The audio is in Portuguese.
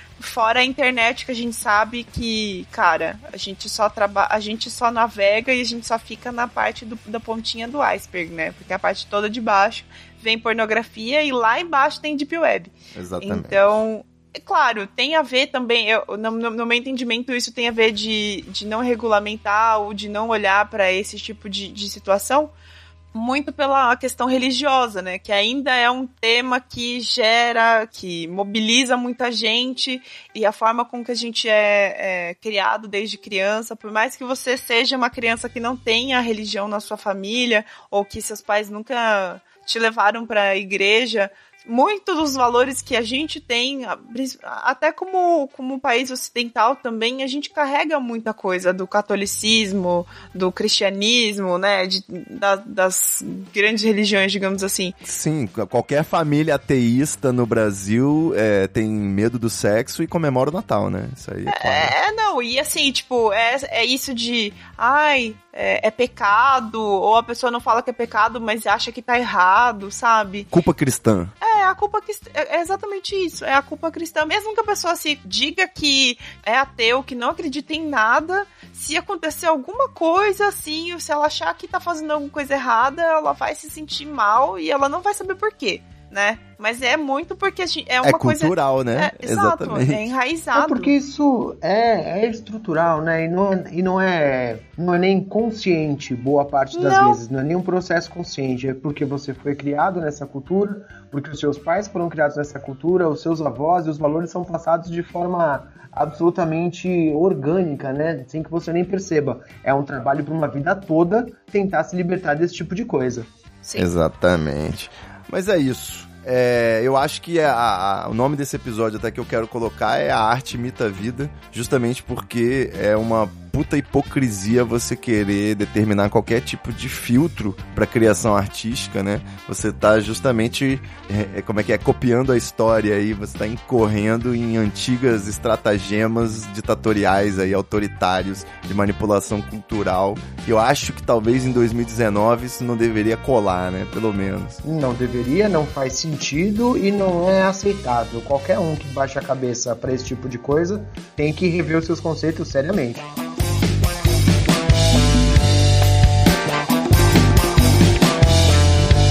Fora a internet que a gente sabe que, cara, a gente só trabalha, a gente só navega e a gente só fica na parte do- da pontinha do iceberg, né? Porque a parte toda de baixo vem pornografia e lá embaixo tem deep web. Exatamente. Então, é claro, tem a ver também, eu, no, no- meu entendimento, isso tem a ver de, de não regulamentar ou de não olhar para esse tipo de, de situação, muito pela questão religiosa, né? Que ainda é um tema que gera, que mobiliza muita gente e a forma com que a gente é, é criado desde criança, por mais que você seja uma criança que não tenha religião na sua família ou que seus pais nunca te levaram para a igreja, muitos dos valores que a gente tem, até como, como país ocidental também, a gente carrega muita coisa do catolicismo, do cristianismo, né, de- da- das grandes religiões, digamos assim. Sim, qualquer família ateísta no Brasil é, tem medo do sexo e comemora o Natal, né? Isso aí é claro. É, não, e assim, tipo, é, é isso de, ai, é, é pecado, ou a pessoa não fala que é pecado, mas acha que tá errado, sabe? Culpa cristã. É, a culpa cristã, é exatamente isso, é a culpa cristã. Mesmo que a pessoa se diga que é ateu, que não acredita em nada, se acontecer alguma coisa assim, se ela achar que tá fazendo alguma coisa errada, ela vai se sentir mal e ela não vai saber por quê, né? Mas é muito porque a gente- é uma É coisa... cultural, né? É, exato, é enraizado. É porque isso é, é estrutural, né? E não, e não é não é nem consciente boa parte das Não. vezes, não é nem um processo consciente, é porque você foi criado nessa cultura, porque os seus pais foram criados nessa cultura, os seus avós e os valores são passados de forma absolutamente orgânica, né? Sem que você nem perceba. É um trabalho para uma vida toda tentar se libertar desse tipo de coisa. Sim. Exatamente. Mas é isso. É, eu acho que a- a- o nome desse episódio até que eu quero colocar é A Arte Imita a Vida, justamente porque é uma puta hipocrisia você querer determinar qualquer tipo de filtro para criação artística, né? Você tá justamente, é, é, como é que é, copiando a história aí, você tá incorrendo em antigas estratagemas ditatoriais aí, autoritários, de manipulação cultural. Eu acho que talvez em 2019 isso não deveria colar, né? Pelo menos. Não deveria, não faz sentido e não é aceitável. Qualquer um que baixa a cabeça para esse tipo de coisa tem que rever os seus conceitos seriamente.